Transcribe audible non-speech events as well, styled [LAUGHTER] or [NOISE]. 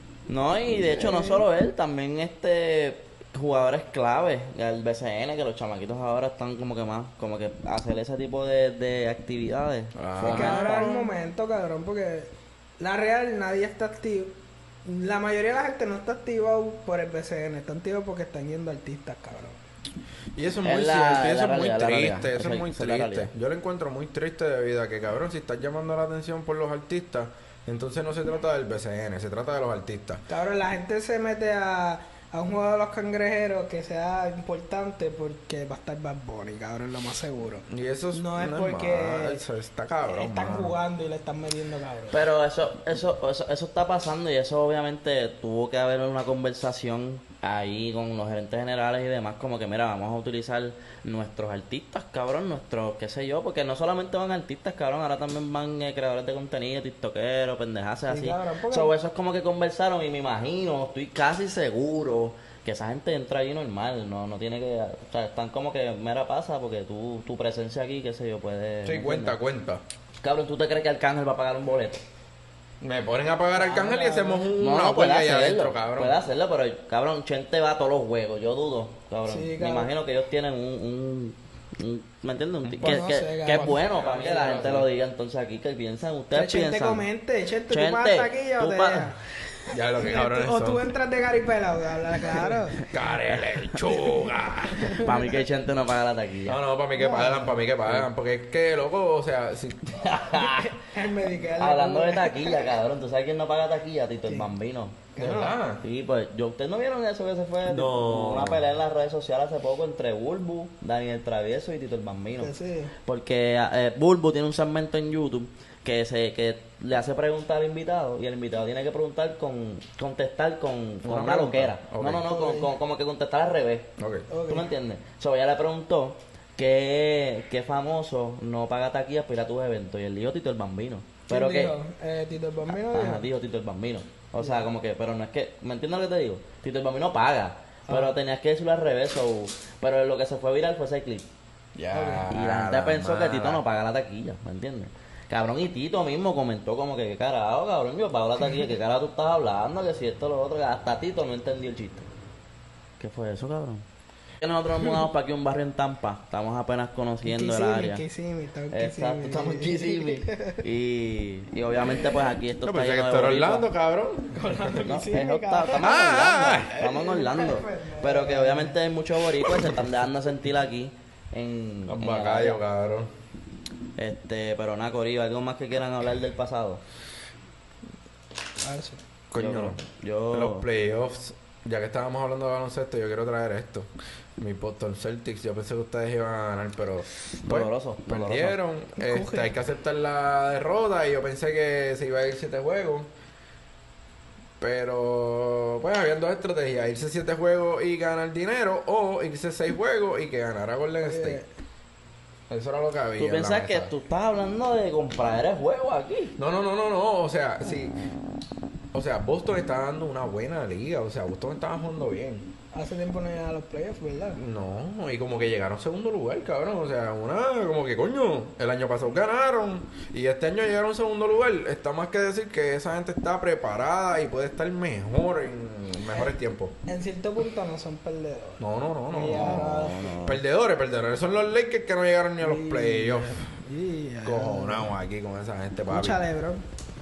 No, y de hecho no solo él, también este jugadores clave, el BCN, que los chamaquitos ahora están como que más, como que hacer ese tipo de, de actividades. Ah. Es que Fomentan. ahora es el momento, cabrón, porque la real nadie está activo. La mayoría de la gente no está activa por el BCN, está activa porque están yendo artistas, cabrón. Y eso es Es muy la- cierto, y es la eso es muy realidad, la realidad. triste, eso Esa- es muy esa es la triste. realidad. Yo lo encuentro muy triste de vida, que cabrón, si estás llamando la atención por los artistas, entonces no se trata del BCN, se trata de los artistas. Cabrón, la gente se mete a, a un juego de los cangrejeros que sea importante porque va a estar Bad Bunny, cabrón, lo más seguro. Y eso es- No es porque mal, eso está cabrón. están mano. jugando y le están metiendo, cabrón. Pero eso, eso, eso, eso está pasando y eso obviamente tuvo que haber una conversación ahí con los gerentes generales y demás, como que mira, vamos a utilizar nuestros artistas, cabrón, nuestros, qué sé yo, porque no solamente van artistas, cabrón, ahora también van eh, creadores de contenido, tiktokeros, pendejas Sí, así. cabrón, porque- So, eso es como que conversaron y me imagino, estoy casi seguro que esa gente entra ahí normal, no, no tiene que, o sea, están como que mera pasa porque tú, tu presencia aquí, qué sé yo, puede... Sí, ¿me cuenta, entiendes? cuenta. Cabrón, ¿tú te crees que Arcángel va a pagar un boleto? Me ponen a pagar al cángel y hacemos un, Ah, No, una no, puede huelga ahí hacerlo. adentro, cabrón. Puede hacerlo, pero cabrón, Chente va a todos los juegos, yo dudo, cabrón. Sí, Me cabrón. imagino que ellos tienen un, un- un- ¿me entiendes? Un, Pues que, no que- sé, cabrón. que es bueno para que la gente lo diga entonces aquí, que piensan, Que ustedes Chente piensan. comente, Chente, Chente, tú pagas aquí o tú te pa- dejas? Ya lo que cabrón O tú eso. entras de caripela, o habla claro. [LAUGHS] lechuga! [LAUGHS] Para mí que Chente no paga la taquilla. No, no, para mí que pagan, para mí que pagan. Porque es que, loco, o sea, si- El medical. [LAUGHS] Hablando de taquilla, cabrón, ¿tú sabes quién no paga taquilla? Tito, el bambino. de verdad. Sí, pues, yo, ¿ustedes no vieron eso que se fue? No. Una pelea en las redes sociales hace poco entre Bulbu, Daniel Travieso y Tito el Bambino. Sí. Porque eh, Bulbo tiene un segmento en YouTube que se que le hace preguntar al invitado y el invitado tiene que preguntar con contestar con, con Una una, pregunta. loquera. Ok. No, no, no, con- con- como que contestar al revés. Ok. Ok. ¿Tú me entiendes? So, ella le preguntó qué, qué famoso no paga taquillas para ir a tus eventos y él dijo Tito el Bambino. Pero ¿Quién que dijo? Eh, Tito el Bambino Ajá, dijo. dijo Tito el Bambino. O sea, como que, pero no es que, ¿me entiendes lo que te digo? Tito el Bambino paga, Ah. pero tenías que decirlo al revés. so, pero lo que se fue viral fue ese clip. Ya. Y la gente pensó que Tito no mala. paga la taquilla, ¿me entiendes? Cabrón, y Tito mismo comentó como que, qué carajo, cabrón, yo pago la taquilla, qué carajo tú estás hablando, que si esto, lo otro, hasta Tito no entendió el chiste. ¿Qué fue eso, cabrón? Que Nosotros nos mudamos para aquí a un barrio en Tampa, estamos apenas conociendo el Kissimmee, área. Kissimmee, estamos en Exacto, estamos en Kissimmee. Kissimmee. [LAUGHS] Y, y obviamente pues aquí esto está Yo pensé que lleno de esto era boricuas. Orlando, cabrón. No, es Kissimmee, octavo, cabrón. estamos en Ah, Orlando, estamos en Orlando. Pero que obviamente hay muchos boricuas y se están dejando sentir aquí en... Los en el bacallos, área. cabrón. Este, pero nada, Corillo, ¿algo más que quieran hablar del pasado? Ah, eso. Coño, Yo- de los playoffs, ya que estábamos hablando de baloncesto, yo quiero traer esto. Mi Boston Celtics, yo pensé que ustedes iban a ganar, pero pues, Doloroso, doloroso. perdieron. Este, Coge. hay que aceptar la derrota y yo pensé que se iba a ir siete juegos. Pero, pues, habían dos estrategias: irse siete juegos y ganar dinero, o irse seis juegos y que ganara Golden este, State. Eso era lo que había. ¿Tú en la piensas que mesa. tú estás hablando de comprar el juego aquí? No, no, no, no, no. O sea, sí. O sea, Boston está dando una buena liga. O sea, Boston estaba jugando bien. Hace tiempo no llegaba a los playoffs, ¿verdad? No, y como que llegaron a segundo lugar, cabrón. O sea, una, como que coño, el año pasado ganaron y este año llegaron a segundo lugar. Está más que decir que esa gente está preparada y puede estar mejor en mejores tiempos. En cierto punto no son perdedores. No, no, no, no. Ya. Perdedores, perdedores. Son los Lakers que no llegaron ni a los Sí. playoffs. Y ya. Cojonamos aquí con esa gente, papi. Escúchale, bro.